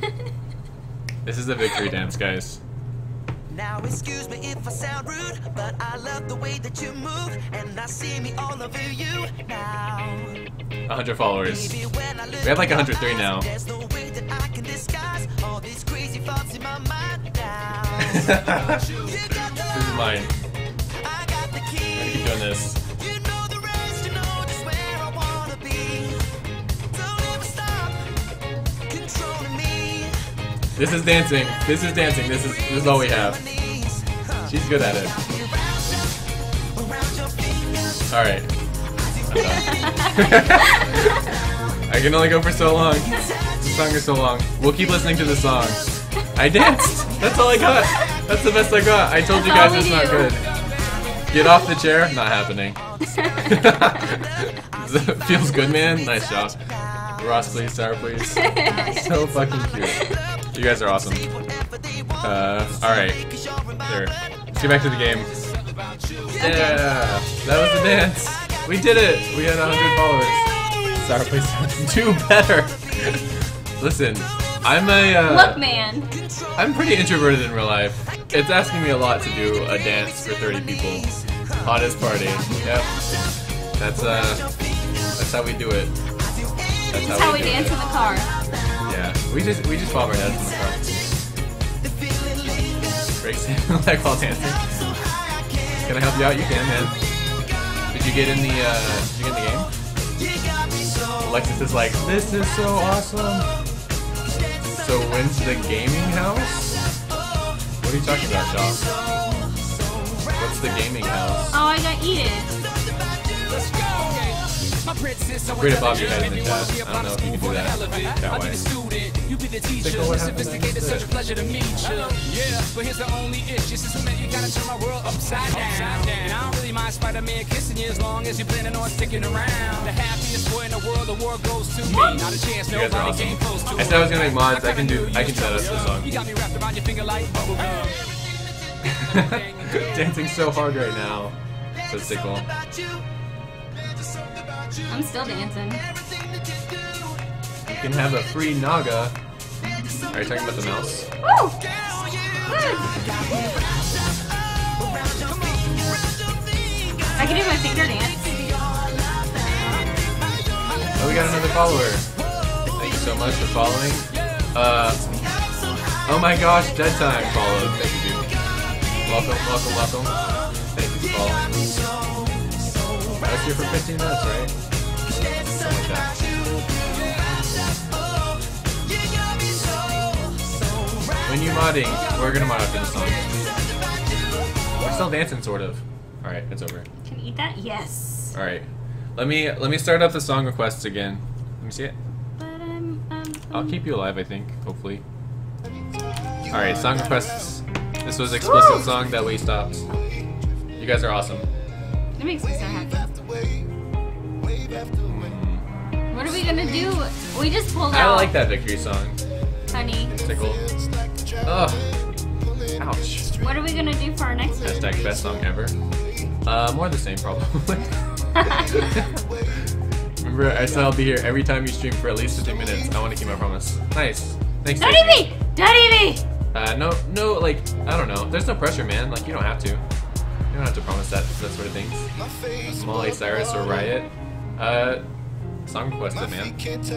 This is the victory dance, guys. Now excuse me if I sound rude, but I love the way that you move, and I see me all over you now. 100 followers. Baby, when I look We have like 103 eyes, now. There's no way that I can disguise all these crazy thoughts in my mind now. this you got the is mine. I got the I'm gonna key. keep doing this. This is dancing. This is dancing. This is this is all we have. She's good at it. Alright. I can only go for so long. The song is so long. We'll keep listening to the song. I danced! That's all I got! That's the best I got. I told you guys it's not good. Get off the chair. Not happening. Feels good, man. Nice job. Ross, please. Sarah, please. So fucking cute. You guys are awesome. Uh, alright. Here. Let's get back to the game. Yeah! That was the dance! We did it! We had 100 followers. Sarah, please do better! Listen, I'm a, uh, Look, man. I'm pretty introverted in real life. It's asking me a lot to do a dance for 30 people. Hottest party. Yep. That's, uh, that's how we do it. That's how we dance in the car. We just we just bob our heads in the car. Breaks like while dancing. Can I help you out? You can, man. Did you get in the uh, did you get in the game? Alexis is like, this is so awesome. So when's the gaming house? What are you talking about, Josh? What's the gaming house? Oh, I got eaten. Free to bob your head in the chat. I don't know if you can do that that way. Tickle, what happened next? pleasure to meet you. Yeah, but here's the only issue. Since we met, you gotta turn my world upside down. And I don't really mind Spider-Man kissing you as long as you're planning on sticking around. The happiest boy in the world, the world goes to me. Not a chance, You nobody awesome. came close to I said I was gonna make mods. I can do. I can set us the song. You got me wrapped around your finger like bubblegum. Dancing so hard right now. So tickle. I'm still dancing. You can have a free Naga. Are you talking about the mouse? Woo! I can do my finger dance. Oh, we got another follower. Thank you so much for following. Uh, oh my gosh, Dead Time followed. Thank you, dude. Welcome, welcome, welcome. Thank you for following. I was here for 15 minutes, right? Something like that. When you modding, we're gonna mod after the song. We're still dancing, sort of. All right, it's over. Can you eat that? Yes. All right, let me let me start up the song requests again. Let me see it. But I'm, I'm, I'll keep you alive, I think, hopefully. Alright, song requests. This was explicit song that we stopped. You guys are awesome. It makes me so happy. What are we gonna do? We just pulled I out. I like that victory song. Honey, Tickle. Ugh. Ouch. what are we gonna do for our next? Hashtag best song ever. Uh, more the same, probably. Remember, I said I'll be here every time you stream for at least 15 minutes. I want to keep my promise. Nice. Thanks, eat me! Don't me! Uh, no, no, like, I don't know. There's no pressure, man. Like, you don't have to. You don't have to promise that, that sort of things. Miley Cyrus or Riot. Uh, song requested, man.